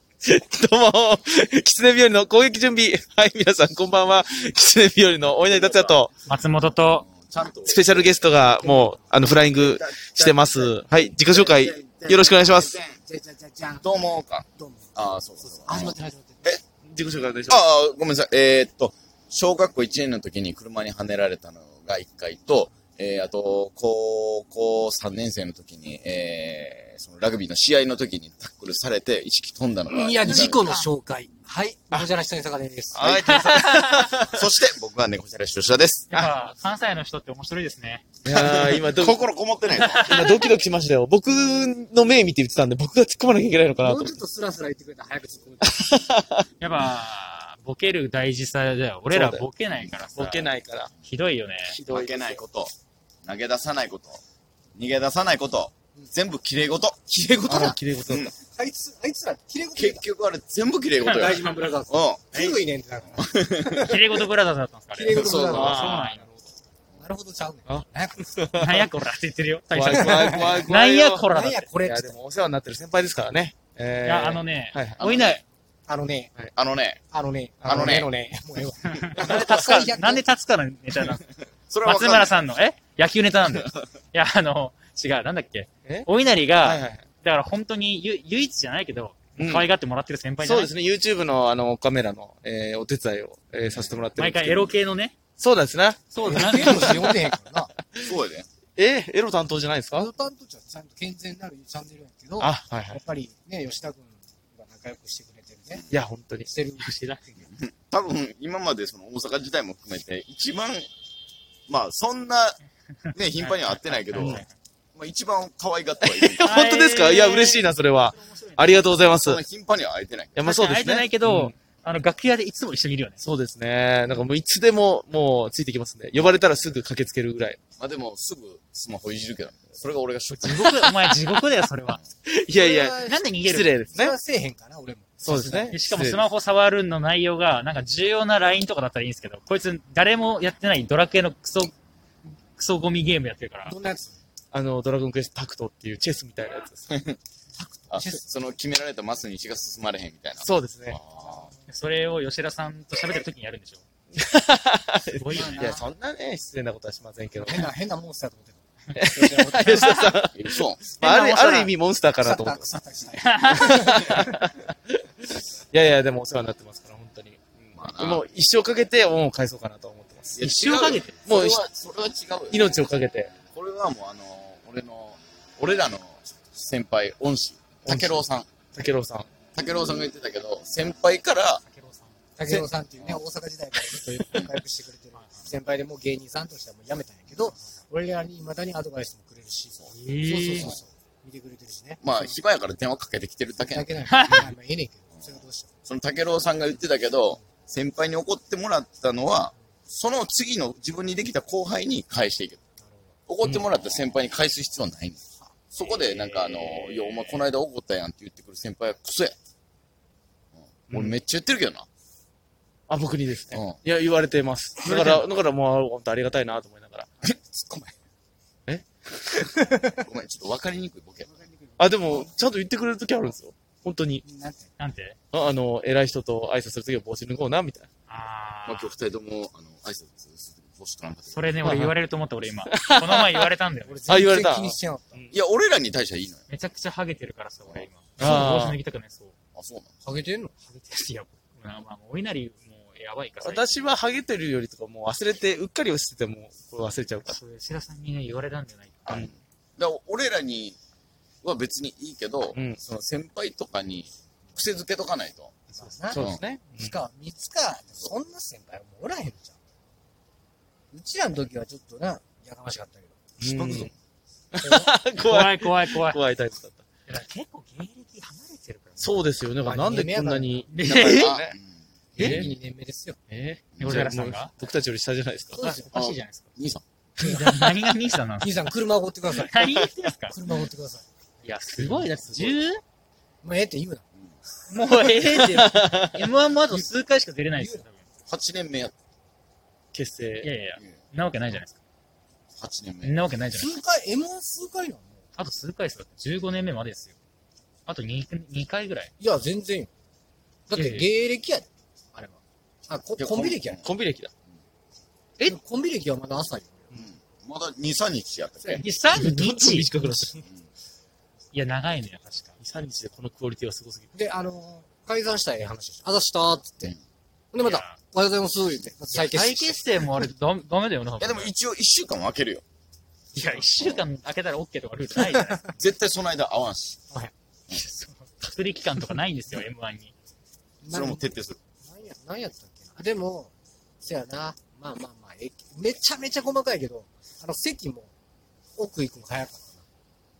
どうも、狐日和の攻撃準備。はい、皆さんこんばんは。狐日和の大稲荷達也と、松本と、ちゃんと。スペシャルゲストがもう、あの、フライングしてます。はい、自己紹介、よろしくお願いします。。じゃじゃじゃじゃん。どうもか。どうも。ああ、そうそうそう。ああ、始まってる始まってる。自己紹介お願いします。あ、ごめんなさい。えーっと、小学校1年の時に車にはねられたのが1回と、えー、あと、高校3年生の時に、えー、そのラグビーの試合の時にタックルされて意識飛んだのが。いや、事故の紹介。はい。モジャラ人に坂です。はい。そして、僕は猫じゃらし吉田です。やっぱ関西の人って面白いですね。いやー今ど、心こもってないぞ。今ドキドキしましたよ。僕の目見て言ってたんで、僕が突っ込まなきゃいけないのかなもとう思って。ちょっとスラスラ言ってくれたら早く突っ込む。そやっぱ、ボケる大事さだよ。俺らボケないからさ。ボケい。ないから。ひどいよね。負けないこと、投げ出さないこと、逃げ出さないこと、全部綺麗事。綺麗事だ。綺麗事だったあいつ、あいつら、綺麗事結局あれ全部綺麗事よ。大事マンブラザーズ。うすぐいねんってなるから。綺麗事ブラザーズだったんですか綺麗事ブラそうなんザーズや。なるほどちゃうねん。あなんやこれなんやこらって言ってるよ。最怖初い怖い怖い怖い。なんやこらだなっんてや。これいや、でもお世話になってる先輩ですからね。えー、いや、あのねはいはい、おいない。あのね、ん。あのね、あのね、あのねのね。もうええわ。なんで立つか、なんで立つかのネタなんそれはわ松かんない村さんの、え野球ネタなんだよ。いや、あの、違う、なんだっけえ。お稲荷はいはが、いだから本当にゆ唯一じゃないけど、うん可愛がってもらってる先輩じゃそうないですね、YouTube のあの、カメラの、えー、お手伝いを、えー、させてもらってるん毎ですけ回どエロ系のね。そうなんですね。そううだだ、ななんんででも読んでへんからな。そうやで。えー、エロ担当じゃないですアかウトンとちゃちゃんと健全なるチャンネルやけど、やあ、はいはいっ。ぱりね、吉田君が仲良くしてくれてるね。いや、本当に。してる。吉田多分、今までその大阪時代も含めて、一番、まあ、そんな、ね、頻繁には会ってないけど、はいまはいはいあ、一番可愛がってはいる。あ 本当ですかいや、嬉しいな、それは。ありがとうございます。そんない頻繁には会えてない。や、まあそうです確かに会えてなねい。けうどん、あの、楽屋でいつも一緒にいるよね。そうですね。なんかもういつでも、もうついてきますね。呼ばれたらすぐ駆けつけるぐら い。まあでも、すぐスマホいじるけど、それが俺が初期。地獄、お前地獄だよ、そ れは。いやいや、なんで逃げ失る礼ですそれね。はせえへんかな、俺も。そうですね。しかも失ス礼マホ触るの内容が、なんか重要な LINE とかだったらいいんですけど、こいつ誰もやってないドラクエのクソ、クソゴミゲームやってるから。どんなやつあの、ドラゴンクエストタクトっていうチェスみたいなやつです。あその決められたマスに血が進まれへんみたいな。そうですね。あそれを吉田さんと喋ってる時にやるんでしょ。すごいよいね。や、そんなね、失礼なことはしませんけど。変な、変なモンスターと思って吉田さん、ーそう。まあ、あ変るなお世話ある意味モンスターかた。な腐とっ、思ったて。腐ったりしない。いやいや、でもお世話になってますから、本当に。まあなもう一生かけて恩を返そうかなと思ってます。いや一生かけて違うもうそれは、それは違うよ。命をかけて。これはもうあの、俺の、俺らの先輩、恩師、竹郎さん。竹郎さん。竹郎さんが言ってたけど、先輩から、竹郎さんっていうね、大阪時代からずっと仲良くしてくれてる先輩でもう芸人さんとしてはもう辞めたんやけど、俺らに未だにアドバイスもくれるし、そうえそうーそうそう。見てくれてるしね。まあ、そう暇やから電話かけてきてるだけやだんけなんやけどまあまあええねんけど、それはどうしよう。その竹郎さんが言ってたけど、先輩に怒ってもらったのは、その次の自分にできた後輩に返していける。怒ってもらった先輩に返す必要はないの。そこで、なんかあの、いや、お前この間怒ったやんって言ってくる先輩はクソや。うんうん俺めっちゃ言ってるけどな。あ、僕にですね。うんいや、言われてます。だから、だからもう、本当ありがたいなと思いながら。ごめん。え ごめん、ちょっとわかりにくいボケ。あ、でも、ちゃんと言ってくれる時あるんですよ。本当に。なんて、なんてああの、偉い人と挨拶する時は帽子脱ごうな、みたいな。あまあ今日ー二。人とも、あの、挨拶するとき、取らんかったけどそれね、俺言われると思った、俺今。この前言われたんだよ。俺あ言われ全た然気にしてなかった。いや、俺らに対してはいいのよ。めちゃくちゃハゲてるからさ、俺今。あー帽子脱ぎたくない、そう。あ、そうなのハゲてんのハゲてるいや、まあまあ、お稲荷もうやばいからさ。私はハゲてるよりとかもう忘れて、うっかりをしてても、これ忘れちゃうかそれ吉田さんにね、言われたんじゃないら。うんだから俺らには別にいいけど、うんその先輩とかに癖づけとかないと。そうですねそうですね。しかも、三つか、そんな先輩はもうおらへんじゃん。うちらの時はちょっとな、やかましかったけど。うんうんうん 怖い。怖い怖い怖い。怖いタイプだった。だから結構芸歴離れてるから。そうですよね。だからなんでこんなに。えあね芸え歴2年目ですよ。ええ俺らさんもうが僕たちより下じゃないですか。そうですよ。おかしいじゃないですか。兄さん。何がミーさんなの兄さん、車おごってください。何言ってんすか車おごってください。いや、すごいな。すご 10? もうええって言うな。もうええで。M1 もあと数回しか出れないですよ。 8年目やっ結いや成。いやいやた。。なわけないじゃないですか。 8年ん目。なわけないじゃないですか。数回、M1 数回なのあと数回ですよ。15年目までですよ。あと 2, 2回ぐらい。いや、全然よ。だって芸歴やで、あれは。あ、コいやコンビ歴やねコンビ歴だ。えコンビ歴はまだ浅いよ。うんまだ2、3日やったっけ3、どんどん日短くなってる。いや、長いのよ、確か。 2、3日でこのクオリティはすごすぎる。で、あのー、改ざんしたらええ話でしょ。あざしたーっつって。うんほんでまた、おはようございます、言って。また再結再成結成もあれ、ダメダメだよいな。やでも一応1週間は空けるよ。いや、一週間開けたら OK とかルールないじゃないですか。絶対その間合わんし。隔離期間とかないん ですよ、M1 に。それも徹底する。なんや、なんやったっけな。でも、せやな。まあまあまあ、えめちゃめちゃ細かいけど、あの、席も、奥行くの早かっ